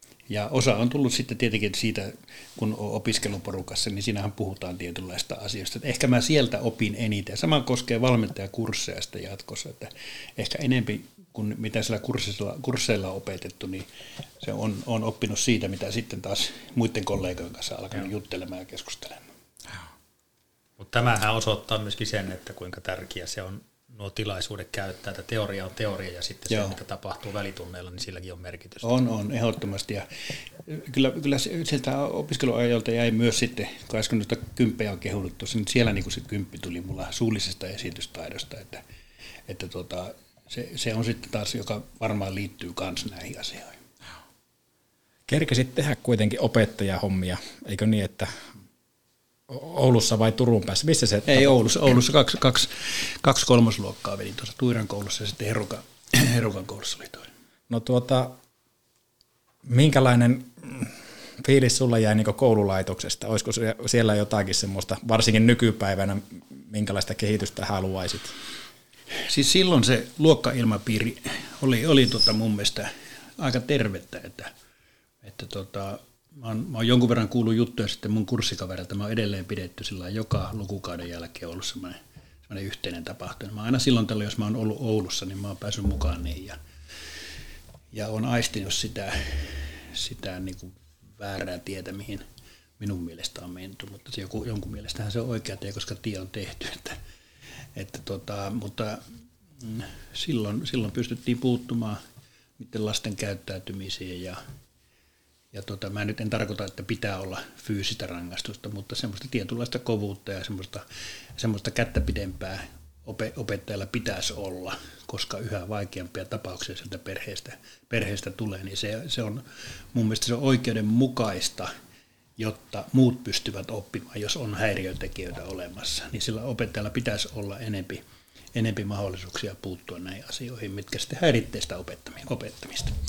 Ja osa on tullut sitten tietenkin siitä, kun on opiskeluporukassa, niin siinähän puhutaan tietynlaista asioista. Että ehkä mä sieltä opin eniten. Sama koskee valmentajakursseja sitten jatkossa, että ehkä enempi kuin mitä siellä kursseilla, kursseilla on opetettu, niin se on, on oppinut siitä, mitä sitten taas muiden kollegojen kanssa alkanut Joo. juttelemaan ja keskustelemaan. Mutta tämähän osoittaa myöskin sen, että kuinka tärkeä se on nuo tilaisuudet käyttää, että teoria on teoria ja sitten Joo. se, mitä tapahtuu välitunneilla, niin silläkin on merkitystä. On, on, ehdottomasti. Ja kyllä, kyllä sieltä opiskeluajalta jäi myös sitten, kun äsken noita kymppejä on kehunut tuossa, niin siellä niin kuin se kymppi tuli mulla suullisesta esitystaidosta, että, että tuota, se, se on sitten taas, joka varmaan liittyy myös näihin asioihin. Kerkesit tehdä kuitenkin opettajahommia, eikö niin, että Oulussa vai Turun päässä? Missä se Ei Oulussa, Oulussa kaksi, kaksi, kaksi kolmosluokkaa vedin tuossa Tuiran koulussa ja sitten Herukan, Herukan koulussa oli toinen. No tuota, minkälainen fiilis sulla jäi niin koululaitoksesta? Olisiko siellä jotakin semmoista, varsinkin nykypäivänä, minkälaista kehitystä haluaisit? Siis silloin se luokkailmapiiri oli, oli tota mun mielestä aika tervettä, että, että tota, mä, oon, mä oon jonkun verran kuullut juttuja sitten mun kurssikaverilta, mä oon edelleen pidetty sillä joka lukukauden jälkeen ollut semmoinen, semmoinen yhteinen tapahtuma. Mä aina silloin tällä, jos mä oon ollut Oulussa, niin mä oon päässyt mukaan niin ja, ja on aistinut sitä, sitä niin kuin väärää tietä, mihin minun mielestä on menty, mutta se joku, jonkun mielestähän se on oikea tie, koska tie on tehty, että että tota, mutta mm, silloin, silloin pystyttiin puuttumaan niiden lasten käyttäytymiseen ja, ja tota, mä nyt en tarkoita, että pitää olla fyysistä rangaistusta, mutta semmoista tietynlaista kovuutta ja semmoista, semmoista kättä pidempää opettajalla pitäisi olla, koska yhä vaikeampia tapauksia sieltä perheestä, perheestä tulee, niin se, se on mun mielestä se on oikeudenmukaista – jotta muut pystyvät oppimaan, jos on häiriötekijöitä olemassa, niin sillä opettajalla pitäisi olla enempi, enempi mahdollisuuksia puuttua näihin asioihin, mitkä sitten häiritsee sitä opettamista.